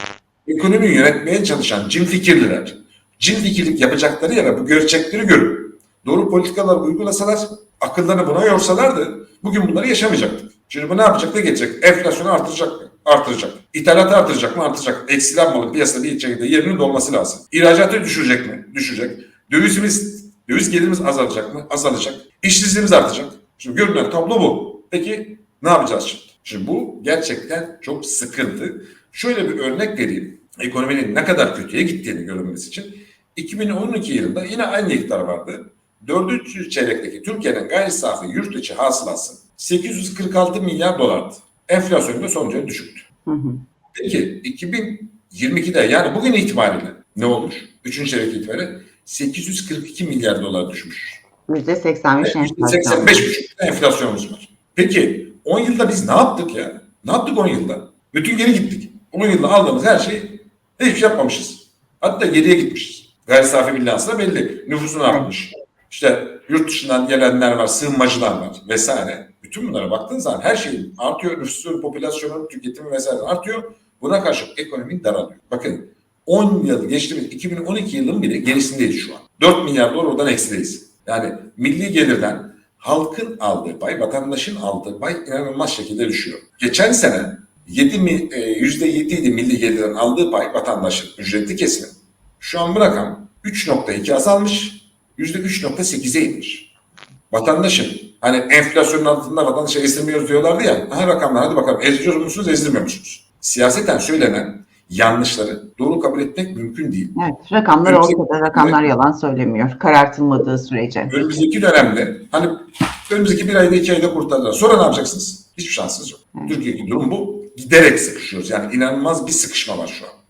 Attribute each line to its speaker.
Speaker 1: ekonomiyi yönetmeye çalışan cin fikirliler, cin fikirlik yapacakları yere bu gerçekleri görüp doğru politikalar uygulasalar, akıllarını buna yorsalardı bugün bunları yaşamayacaktık. Şimdi bu ne yapacak da geçecek? Enflasyonu artıracak mı? Artıracak. İthalatı artıracak mı? Artıracak. Eksilen malın piyasada bir şekilde yerinin dolması lazım. İhracatı düşürecek mi? Düşecek. Dövizimiz, döviz gelirimiz azalacak mı? Azalacak. İşsizliğimiz artacak. Şimdi görünen tablo bu. Peki ne yapacağız şimdi? Şimdi bu gerçekten çok sıkıntı. Şöyle bir örnek vereyim. Ekonominin ne kadar kötüye gittiğini görünmesi için. 2012 yılında yine aynı miktar vardı. Dördüncü çeyrekteki Türkiye'nin gayri safi yurt içi hasılası 846 milyar dolardı. Enflasyon da son derece düşüktü.
Speaker 2: Hı hı.
Speaker 1: Peki 2022'de yani bugün itibariyle ne olmuş? Üçüncü çeyrek itibariyle 842 milyar dolar düşmüş.
Speaker 2: %85 enflasyon.
Speaker 1: %85,5 enflasyonumuz var. Peki 10 yılda biz ne yaptık ya? Ne yaptık 10 yılda? Bütün geri gittik. 10 yılda aldığımız her şey hiçbir şey yapmamışız. Hatta geriye gitmişiz. Gayri safi milli hasıla belli. Nüfusun artmış. İşte yurt dışından gelenler var, sığınmacılar var vesaire. Bütün bunlara baktığın zaman her şey artıyor. Nüfusun, popülasyonun, tüketimi vesaire artıyor. Buna karşı ekonomi daralıyor. Bakın 10 yıl geçti. 2012 yılın bile gerisindeyiz şu an. 4 milyar dolar oradan eksideyiz. Yani milli gelirden halkın aldığı pay, vatandaşın aldığı pay inanılmaz şekilde düşüyor. Geçen sene 7 mi, e, %7 idi milli gelirden aldığı pay vatandaşın ücretli kesimin. Şu an bu rakam 3.2 azalmış, %3.8'e inmiş. Vatandaşın hani enflasyonun altında vatandaşı ezdirmiyoruz diyorlardı ya. Her rakamlar hadi bakalım ezdiriyor musunuz ezdirmiyor musunuz? Siyaseten söylenen yanlışları doğru kabul etmek mümkün değil.
Speaker 2: Evet, rakamlar
Speaker 1: Önümüzdeki-
Speaker 2: ortada. Rakamlar yalan söylemiyor. Karartılmadığı sürece.
Speaker 1: Önümüzdeki dönemde hani önümüzdeki bir ayda iki ayda kurtaracağız. Sonra ne yapacaksınız? Hiçbir şansınız yok.
Speaker 2: Evet.
Speaker 1: Türkiye'deki durum bu. Giderek sıkışıyoruz. Yani inanılmaz bir sıkışma var şu an.